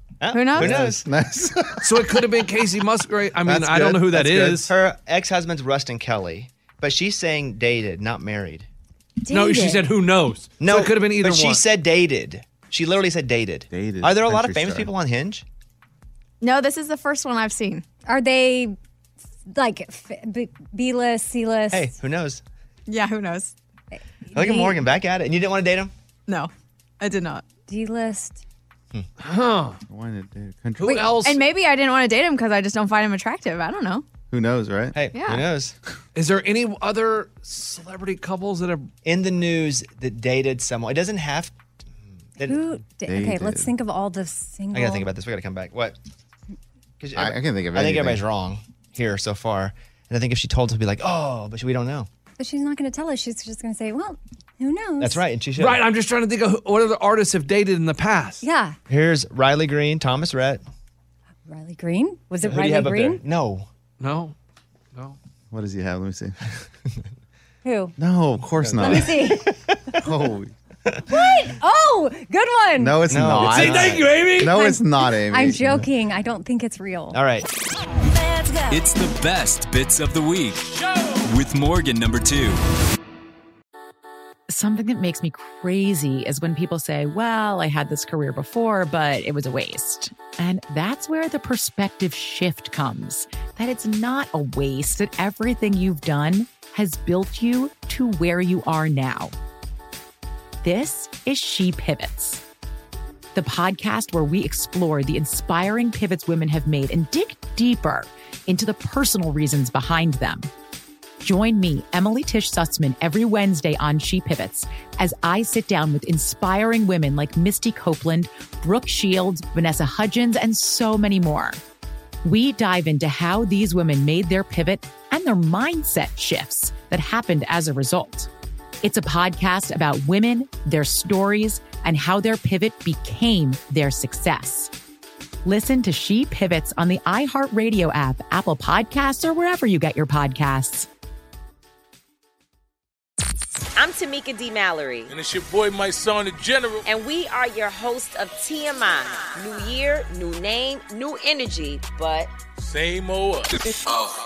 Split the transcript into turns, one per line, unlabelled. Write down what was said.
Huh?
Who knows?
Who knows?
Nice.
So it could have been Casey Musgrave. I mean,
That's
I don't
good.
know who that
That's good.
is.
Her ex-husband's Rustin Kelly, but she's saying dated, not married.
No, she said who knows.
No,
so it could have been either
But she
one.
said dated. She literally said dated.
Dated
Are there a lot of
country
famous
star.
people on Hinge?
No, this is the first one I've seen.
Are they like f- B- B list, C list?
Hey, who knows?
Yeah, who knows?
Look at Morgan back at it. And you didn't want to date him?
No, I did not.
D list.
Why did they- country-
who else?
And maybe I didn't want to date him because I just don't find him attractive. I don't know.
Who knows, right?
Hey,
Yeah.
who knows?
Is there any other celebrity couples that have?
In the news that dated someone. It doesn't have mm, that,
Who? Di- okay, let's
did.
think of all the single.
I gotta think about this. We gotta come back. What? 'Cause
I- I can think of
I think
anything.
everybody's wrong here so far, and I think if she told us, we'd be like, "Oh, but we don't know."
But she's not going to tell us. She's just going to say, well, who knows?
That's right, and she should.
Right, I'm just trying to think of who- what other artists have dated in the past.
Yeah.
Here's Riley Green, Thomas Rhett.
Riley Green? Was it
Who do you
Riley
have
Green?
up there? No.
No, no.
What does he have? Let me see.
Who?
No, of course not.
Let me see.
Oh,
Oh, good one.
no, it's not.
See, thank you, Amy.
No, it's not, Amy.
I'm joking. I don't think it's real.
All right.
It's the best bits of the week with Morgan number two.
Something that makes me crazy is when people say, Well, I had this career before, but it was a waste. And that's where the perspective shift comes that it's not a waste, that everything you've done has built you to where you are now. This is She Pivots, the podcast where we explore the inspiring pivots women have made and dig deeper into the personal reasons behind them. Join me, Emily Tish Sussman, every Wednesday on She Pivots as I sit down with inspiring women like Misty Copeland, Brooke Shields, Vanessa Hudgens, and so many more. We dive into how these women made their pivot and their mindset shifts that happened as a result. It's a podcast about women, their stories, and how their pivot became their success. Listen to She Pivots on the iHeartRadio app, Apple Podcasts, or wherever you get your podcasts.
I'm Tamika D. Mallory.
And it's your boy, my son, the general.
And we are your hosts of TMI. New year, new name, new energy, but
Same old us.